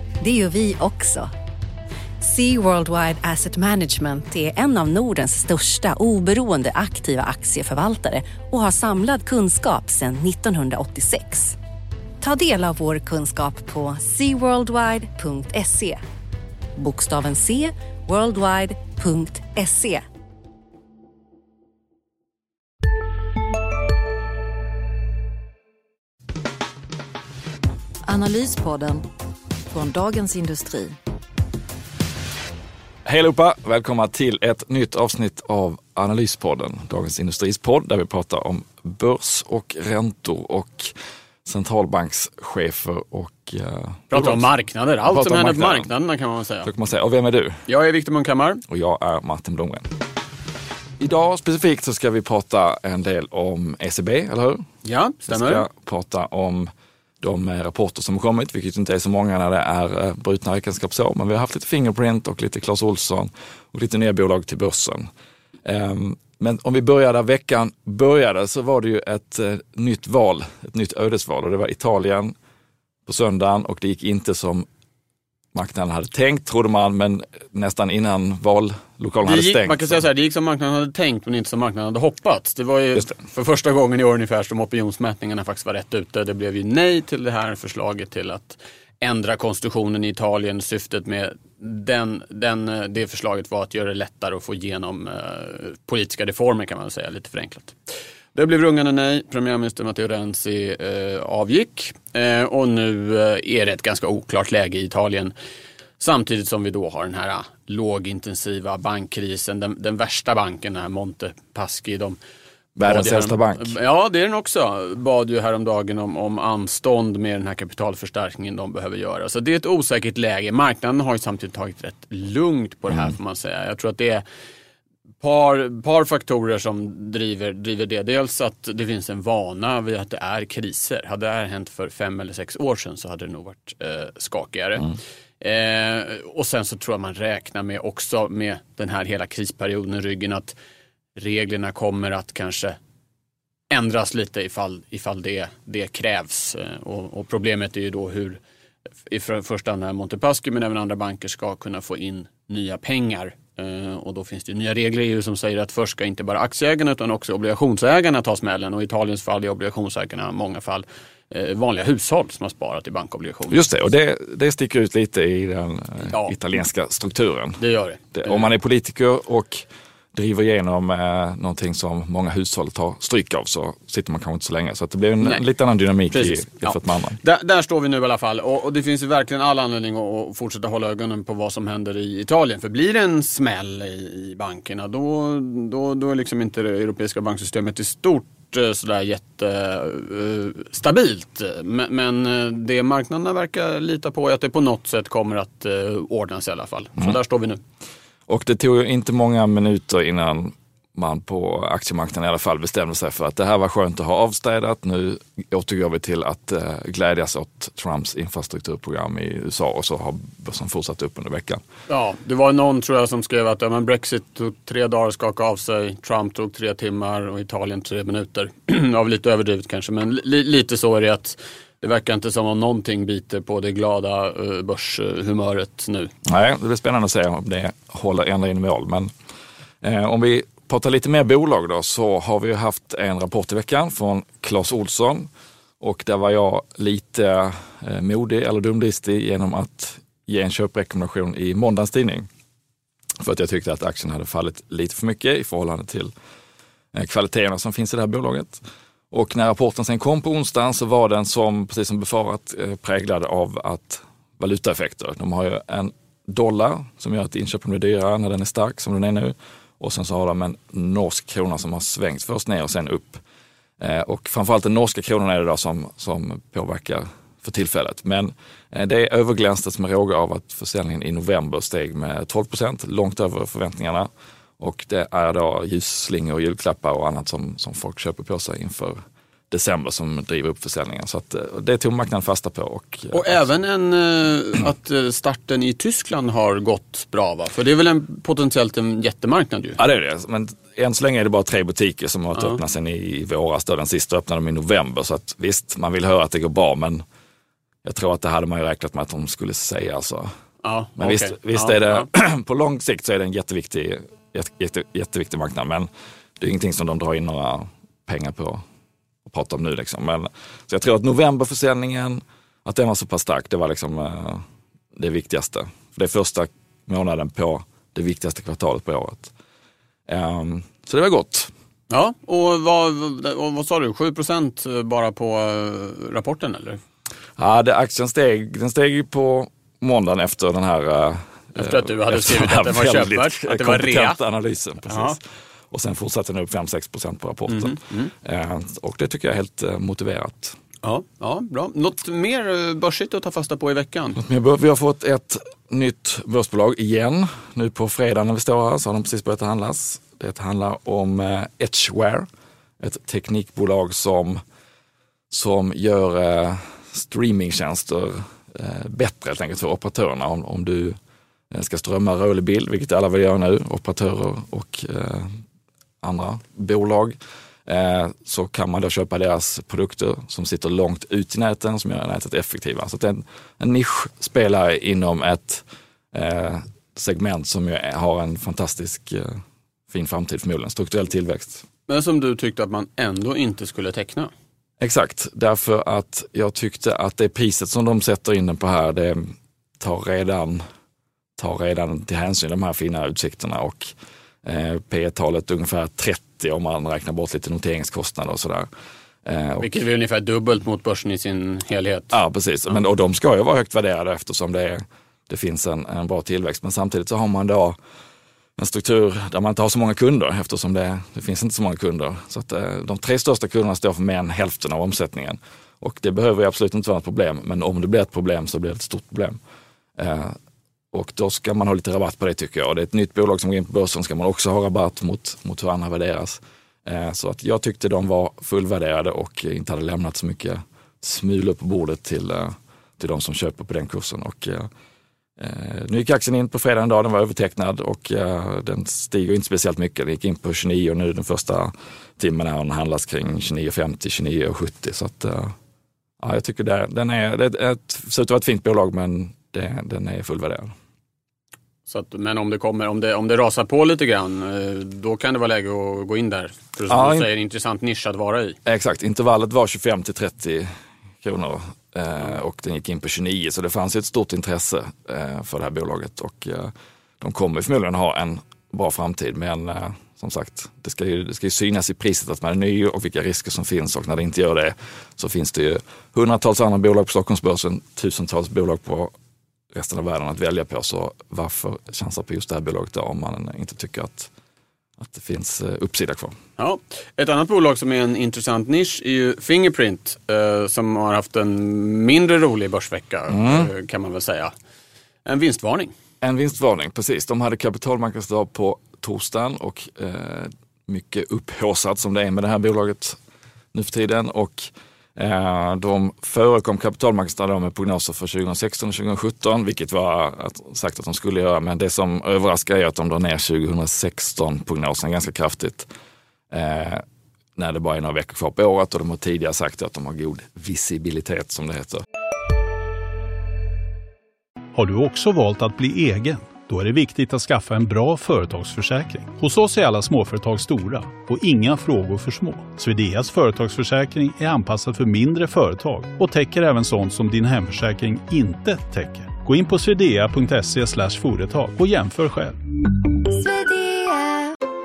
Det gör vi också. Sea Worldwide Asset Management är en av Nordens största oberoende aktiva aktieförvaltare och har samlad kunskap sedan 1986. Ta del av vår kunskap på seaworldwide.se. Bokstaven C, worldwide.se. Analyspodden från Dagens Industri. Hej allihopa! Välkomna till ett nytt avsnitt av Analyspodden, Dagens Industris podd där vi pratar om börs och räntor och centralbankschefer och... Uh, pratar om marknader, allt Pratar som om händer på marknaden. marknaderna kan man säga. Så kan man säga. Och vem är du? Jag är Viktor Munkhammar. Och jag är Martin Blomgren. Idag specifikt så ska vi prata en del om ECB, eller hur? Ja, Vi stämmer. ska prata om de eh, rapporter som har kommit, vilket inte är så många när det är eh, brutna räkenskapsår. Men vi har haft lite Fingerprint och lite Clas Ohlson och lite nya bolag till börsen. Ehm, men om vi börjar där veckan började så var det ju ett eh, nytt val, ett nytt ödesval och det var Italien på söndagen och det gick inte som marknaden hade tänkt, trodde man, men nästan innan vallokalen hade stängt. man kan säga så här, det gick som marknaden hade tänkt men inte som marknaden hade hoppats. Det var ju det. för första gången i år ungefär som opinionsmätningarna faktiskt var rätt ute. Det blev ju nej till det här förslaget till att ändra konstitutionen i Italien. Syftet med den, den, eh, det förslaget var att göra det lättare att få igenom eh, politiska reformer kan man säga, lite förenklat. Det blev rungande nej. Premiärminister Matteo Renzi eh, avgick eh, och nu eh, är det ett ganska oklart läge i Italien. Samtidigt som vi då har den här ah, lågintensiva bankkrisen, den, den värsta banken, den här Monte Paschi. De Världens äldsta bank. Ja, det är den också. Bad ju häromdagen om, om anstånd med den här kapitalförstärkningen de behöver göra. Så det är ett osäkert läge. Marknaden har ju samtidigt tagit rätt lugnt på det här får man säga. Jag tror att det är par, par faktorer som driver, driver det. Dels att det finns en vana vid att det är kriser. Hade det här hänt för fem eller sex år sedan så hade det nog varit eh, skakigare. Eh, och sen så tror jag man räknar med också med den här hela krisperioden i ryggen att reglerna kommer att kanske ändras lite ifall, ifall det, det krävs. Eh, Och, och problemet är ju då hur i för- första hand Montepaschi men även andra banker ska kunna få in nya pengar. Eh, Och då finns det nya regler i EU som säger att först ska inte bara aktieägarna utan också obligationsägarna ta smällen. Och i Italiens fall är obligationsägarna i många fall eh, vanliga hushåll som har sparat i bankobligationer. Just det, och det, det sticker ut lite i den eh, Ja. italienska strukturen. Det gör det. Det, om man är politiker och driver igenom eh, någonting som många hushåll tar stryk av så sitter man kanske inte så länge. Så det blir en Nej. lite annan dynamik i, jämfört med andra. Där, där står vi nu i alla fall och, och det finns ju verkligen all anledning att, att fortsätta hålla ögonen på vad som händer i Italien. För blir det en smäll i, i bankerna då, då, då är liksom inte det europeiska banksystemet i stort eh, sådär jättestabilt. Men, men eh, det marknaderna verkar lita på är att det på något sätt kommer att eh, ordnas i alla fall. Så där står vi nu. Och det tog inte många minuter innan man på aktiemarknaden i alla fall bestämde sig för att det här var skönt att ha avstädat. Nu återgår vi till att eh, glädjas åt Trumps infrastrukturprogram i USA och så har börsen fortsatt upp under veckan. Ja, det var någon tror jag som skrev att ja, men Brexit tog tre dagar att skaka av sig, Trump tog tre timmar och Italien tre minuter. det var lite överdrivet kanske, men li lite så är det att det verkar inte som om någonting biter på det glada eh, börshumöret nu. Nej, det blir spännande att se om det håller ända in i mål. Men eh, om vi pratar lite mer bolag då så har vi haft en rapport i veckan från Clas Olsson och där var jag lite eh, modig eller dumdristig genom att ge en köprekommendation i måndagens tidning. För att jag tyckte att aktien hade fallit lite för mycket i förhållande till eh, kvaliteterna som finns i det här bolaget. Och när rapporten sen kom på onsdagen så var den som, precis som befarat, eh, präglad av att valutaeffekter. De har ju en dollar som gör att inköpen blir dyrare när den är stark som den är nu. Och sen så har de en norsk krona som har svängt först ner och sen upp. Eh, och framförallt den norska kronan är det då som, som påverkar för tillfället. Men eh, det överglänstes med råga av att försäljningen i november steg med 12 procent, långt över förväntningarna. Och det är då ljusslingor, julklappar och annat som, som folk köper på sig inför december som driver upp försäljningen. Så att, eh, det tog marknaden fasta på. Och, eh, Och även en, eh, att starten i Tyskland har gått bra va? För det är väl en, potentiellt en jättemarknad ju? Ja det är det. Men än så länge är det bara tre butiker som har Ja. öppna sedan i våras. Då. Den sista öppnade de i november. Så att visst, man vill höra att det går bra men jag tror att det hade man ju räknat med att de skulle säga. Så. Ja, Men okej. visst, visst ja, är det, på lång sikt så är det en jätteviktig, jätte, jätte, jätteviktig marknad. Men det är ingenting som de drar in några pengar på att prata om nu. Liksom. Men, så jag tror att novemberförsäljningen, att den var så pass stark, det var liksom eh, det viktigaste. För det är första månaden på det viktigaste kvartalet på året. Ehm, så det var gott. Ja, och vad, och vad sa du, 7% bara på eh, rapporten eller? Ja, det, aktien steg, den steg på måndagen efter den här... Efter att du hade skrivit att den var köpvärd, att det var rea. analysen. Precis. Ja. Och sen fortsatte den upp 5-6 procent på rapporten. Mhm, Eh, och det tycker jag är helt eh, motiverat. Ja, ja, bra. Något mer eh, börsigt att ta fasta på i veckan? Vi har fått ett nytt börsbolag igen. Nu på fredag när vi står här så har de precis börjat handlas. Det handlar om Etchware, ett teknikbolag som, som gör streamingtjänster bättre helt enkelt för operatörerna. Om, om du ska strömma rörlig bild, vilket alla vill göra nu, operatörer och eh, andra bolag, eh, så kan man då köpa deras produkter som sitter långt ut i näten som gör nätet effektiva. Så det är en, en nischspelare inom ett eh, segment som ju har en fantastisk eh, fin framtid förmodligen, strukturell tillväxt. Men som du tyckte att man ändå inte skulle teckna? Exakt, därför att jag tyckte att det priset som de sätter in den på här, det tar redan, tar redan till hänsyn de här fina utsikterna och eh, P talet ungefär 30 om man räknar bort lite noteringskostnader och sådär. Eh, Vilket är ungefär dubbelt mot börsen i sin helhet. ja, precis. Men, och de ska ju vara högt värderade eftersom det, är, det finns en, en bra tillväxt. Men samtidigt så har man då en struktur där man inte har så många kunder eftersom det, det finns inte så många kunder. Så att, eh, de tre största kunderna står för mer än hälften av omsättningen. Och det behöver ju absolut inte vara ett problem, men om det blir ett problem så blir det ett stort problem. Eh, och då ska man ha lite rabatt på det tycker jag. Och det är ett nytt bolag som går in på börsen ska man också ha rabatt mot, mot hur andra värderas. Eh, så att jag tyckte de var fullvärderade och inte hade lämnat så mycket smulor på bordet till, eh, till de som köper på den kursen. Och, eh, eh nu gick aktien in på fredagen dag, den var övertecknad och eh, den stiger inte speciellt mycket. Den gick in på 29 och nu den första timmen har den handlas kring 29,50, 29,70. Så att, eh, ja, jag tycker det, den är, det är ett, ser ut att vara ett fint bolag men det, den är fullvärderad. Så att, men om det, kommer, om, det, om det rasar på lite grann, eh, då kan det vara läge att gå in där. För som Ja, du säger, en intressant nisch att vara i. Exakt, intervallet var 25 till 30 kronor eh, och den gick in på 29 så det fanns ett stort intresse eh, för det här bolaget och eh, de kommer förmodligen ha en bra framtid men eh, som sagt, det ska, ju, det ska ju synas i priset att man är ny och vilka risker som finns och när det inte gör det så finns det ju hundratals andra bolag på Stockholmsbörsen, tusentals bolag på resten av världen att välja på. Så varför chansa på just det här bolaget då om man inte tycker att, att det finns eh, uppsida kvar? Ja. Ett annat bolag som är en intressant nisch är ju Fingerprint eh, som har haft en mindre rolig börsvecka eh, kan man väl säga. En vinstvarning. En vinstvarning, precis. De hade kapitalmarknadsdag på torsdagen och eh, mycket upphaussat som det är med det här bolaget nu för tiden. Och Eh, de förekom kapitalmarknadsdag med prognoser för 2016 och 2017, vilket var sagt att de skulle göra. Men det som överraskar är att de drar ner 2016-prognosen ganska kraftigt. Eh, när det bara är några veckor kvar på året och de har tidigare sagt att de har god visibilitet som det heter. Har du också valt att bli egen? Då är det viktigt att skaffa en bra företagsförsäkring. Hos oss är alla småföretag stora och inga frågor för små. Swedeas företagsförsäkring är anpassad för mindre företag och täcker även sånt som din hemförsäkring inte täcker. Gå in på swedea.se företag och jämför själv.